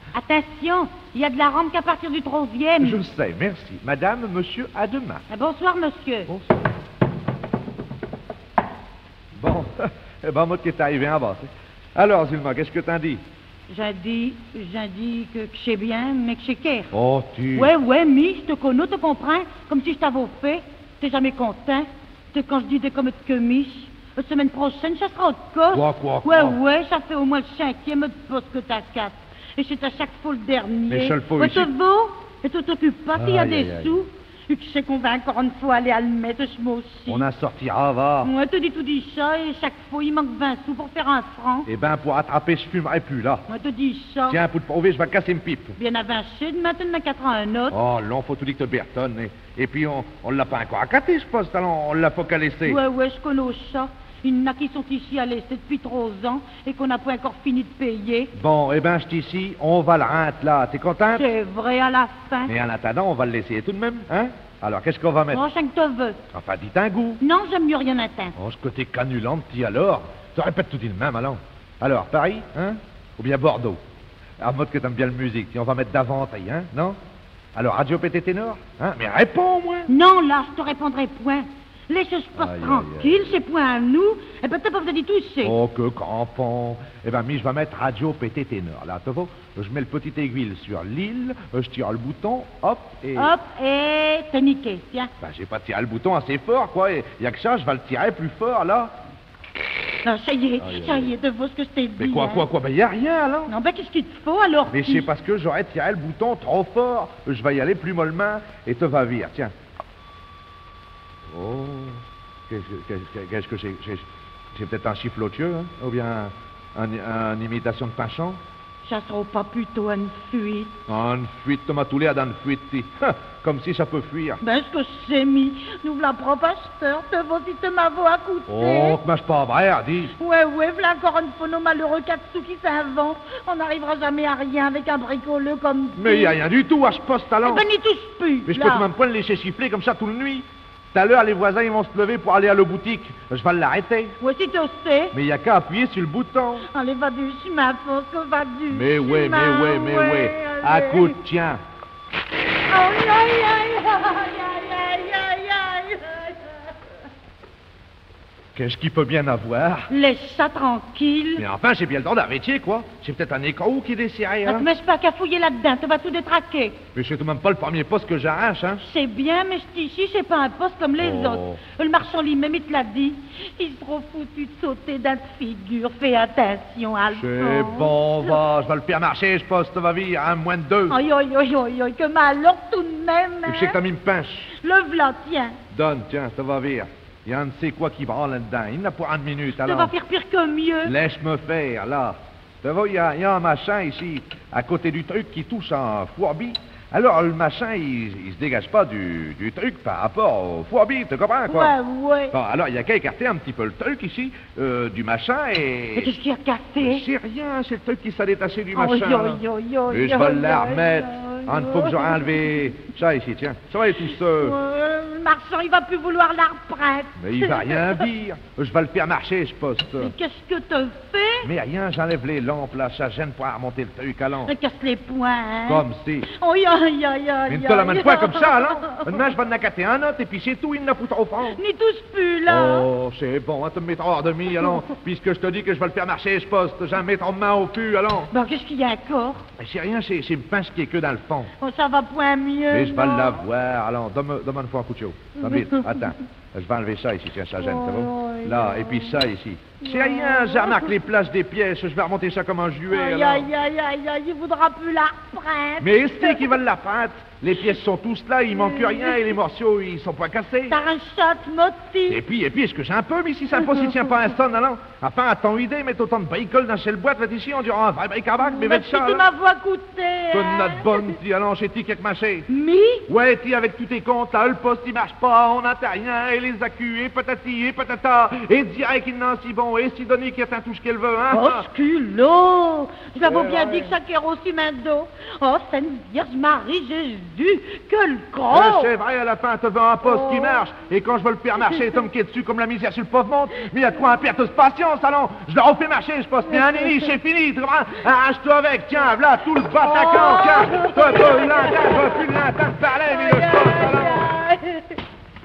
Attention, il y a de la rampe qu'à partir du troisième. Je le sais, merci. Madame, monsieur, à demain. Ah, Bonsoir, monsieur. Bonsoir. Bon, eh ben, moi qui est arrivé en bas. c'est- Alors, Zulma, qu'est-ce que t'en dis? J'ai dit, j'ai dit que, que je sais bien, mais que je sais qu'est. Oh, tu... Ouais, ouais, mi, je te connais, tu comprends? Comme si je t'avais fait. T'es jamais content. C'est quand je dis des comme que mi. La semaine prochaine, ça sera autre cas. Quoi, quoi, Ouais, quoi? ouais, ça fait au moins le cinquième de poste que t'as quatre. Et c'est à chaque fois le dernier. Mais je le fais Ouais, ici. Te? Et tu t'occupes pas s'il y a Aïe, des aïe, sous. Tu sais qu'on va encore une fois aller à le mettre, ce mot aussi. On en sortira, va. Ouais, tu dis tout dis ça, et chaque fois, il manque 20 sous pour faire un franc. Eh ben, pour attraper, je fumerai plus, là. Moi, te dis ça. Tiens, pour te prouver, je vais casser une pipe. Bien avancé, de maintenant, quatre ans un autre. Oh, non, faut tout dire que te Berton. Et, et puis, on, on l'a pas encore accaté, je pense, alors on l'a pas qu'à laisser. Ouais, ouais, je connais ça. Il y en a qui sont ici à l'Est depuis trois ans et qu'on n'a pas encore fini de payer. Bon, eh ben, je suis ici, on va le rentrer, là. T'es contente? C'est vrai à la fin. Mais en attendant, on va le laisser tout de même, hein? Alors, qu'est-ce qu'on va mettre? Prochain que veux. Enfin, dis un goût. Non, j'aime mieux rien atteindre. Oh, ce côté canulante, dis alors. Tu répètes tout le même, alors. Alors, Paris, hein? Ou bien Bordeaux? À mode que t'aimes bien la musique, si on va mettre davantage, hein? Non? Alors, Radio PT Ténor? Hein? Mais réponds, moi! Non, là, je te répondrai point. Aïe, aïe, tranquille, c'est point à nous. Et ben, t'as pas besoin d'y toucher. Oh, que crampon! Eh ben, mi, je vais mettre Radio PT Ténor. Là, tu vois? Je mets le petit aiguille sur l'île, je tire le bouton, hop, et... Hop, et t'es niqué, tiens. Ben, j'ai pas tiré le bouton assez fort, quoi. Il y a que ça, je vais le tirer plus fort, là. Non, ça y est, Aïe, ça y est, de voir ce que je t'ai dit. Mais quoi, hein. quoi, quoi? Ben, y a rien, alors. Non, ben, qu'est-ce qu'il te faut alors Mais c'est parce que j'aurais tiré le bouton trop fort. Je vais y aller plus mollement et te va vire. Tiens. Oh. Qu'est-ce que c'est c'est- C'est peut-être un chifflotieux, hein? Ou bien un, une imitation de pinchon? Ça sera pas plutôt une fuite. Une fuite, Thomas Toulet a dans une fuite. Ha, Comme si ça peut fuir. Ben, ce que c'est mis. Nous la prends pas peur. Te te m'avons à coûter. Oh, que marche pas vrai, dis. Ouais, ouais, voilà encore une fois nos malheureux sous qui s'inventent. On n'arrivera jamais à rien avec un bricoleux comme Mais il n'y a rien du tout à ce poste Eh talent. ben, n'y touche plus. Mais je peux même pas le laisser siffler comme ça toute la nuit. Tout à l'heure, les voisins ils vont se lever pour aller à la boutique. Je vais l'arrêter. Ouais, si tu sais. Mais il n'y a qu'à appuyer sur le bouton. Allez, va du chemin, que va du Mais ouais, mais ouais, mais ouais. À coup de tiens. Aïe, aïe, aïe, aïe, Qu'est-ce qu'il peut bien avoir? Laisse ça tranquille. Mais enfin, j'ai bien le temps d'arrêter, quoi. C'est peut-être un écrou qui déchire, Ne te hein. mets pas qu'à fouiller là-dedans, tu vas tout détraquer. Mais c'est tout de même pas le premier poste que j'arrache, hein. C'est bien, mais c'est ici, c'est pas un poste comme les Oh. autres. Le marchand lui-même, il te l'a dit. Il se trop foutu de sauter ta figure. Fais attention, Alphonse. C'est bon, va. Je vais le faire marcher, ce poste va vivre, hein, moins de deux. Aïe, aïe, aïe, aïe, aïe, que malheur tout de même. Et je sais que t'as Hein? mis une pince. Le v'là, tiens. Donne, tiens, ça va vivre. Il y a un ne sait quoi qui branle là-dedans. Il n'a pour une minute, Ça alors. va faire pire que mieux. Laisse-me faire, là. Tu vois, il y, a- il y a un machin ici, à côté du truc, qui touche en fourbi. Alors, le machin, il, il se dégage pas du, du truc par rapport au fourbi, tu comprends, quoi? Ouais, ouais. Bon, alors, il y a qu'à écarter un petit peu le truc ici, euh, du machin, Mais et... qu'est-ce qu'il y a cassé? C'est rien, c'est le truc qui s'est détaché du Aïe, machin. aïe, aïe, Et je vais la remettre. aïe, Un fois que j'aurai enlevé ça ici, tiens. Ça va être tout seul. Ouais, marchand, il va plus vouloir la. Mais il va rien dire. Je vais le faire marcher, ce poste. Mais qu'est-ce que te fais Mais rien, j'enlève les lampes, là. Ça gêne pour remonter le truc à l'an. Casse les poings, hein. Comme si. Aïe, aïe, aïe, aïe. Mais ne te la aïe. mène pas comme ça, alors. Maintenant, je vais en accater un autre, et puis c'est tout, il n'a plus trop franc. N'y touche plus, là. Oh, c'est bon, hein, te mettre hors de mi, allons. Puisque je te dis que je vais le faire marcher, ce poste. J'en mettre en main au cul, allons. Bon, qu'est-ce qu'il y a encore? Mais c'est rien, c'est c'est une pince qui est que dans le fond. Oh, ça va point mieux. Mais je vais l'avoir. Allons, donne-moi donne-moi une fois un coup de chaud. Attends. Je vais enlever ça ici, tiens, ça gêne, ça va? Là, et puis ça ici. C'est rien, j'ai remarqué les places des pièces, je vais remonter ça comme un juet. Aïe, alors. aïe, aïe, aïe, aïe, il voudra plus la reprendre. Mais c'est qui veulent la pâte Les pièces sont tous là, il manque rien et les morceaux, ils sont pas cassés. T'as un shot motif. Et puis, et puis, est-ce que j'ai un peu, mais si ça ne tient pas un son, allant Enfin, à ton idée, mettre autant de bricoles dans chez le boîte, va ici, on dirait un vrai bric-à-brac, mais Mais si ça, tu là. m'as voix goûter. Donne hein. notre bonne, dis, allons, chez ti, quelque maché. Ouais, ti, avec tous tes comptes, là, le poste, il marche pas, on n'entend rien, et les accus, et patati, et patata, et direct qu'il n'en si bon, et si donné qu'il y a un touche qu'elle veut, hein Oh, ce culot Je l'avais Ouais, bien dit que héros aussi main d'eau. Oh, Sainte Vierge Marie Jésus, que le Euh, gros C'est vrai, à la fin, te veux un poste qui Oh. marche, et quand je veux le faire marcher, Tom qui est dessus comme la misère sur le pauvre monde, mais il y a de quoi un perte de patience, allons, je le refais marcher, je poste bien un nini, c'est fini, tu comprends Arrache-toi avec, tiens, voilà, tout le Oh. tiens, plus rien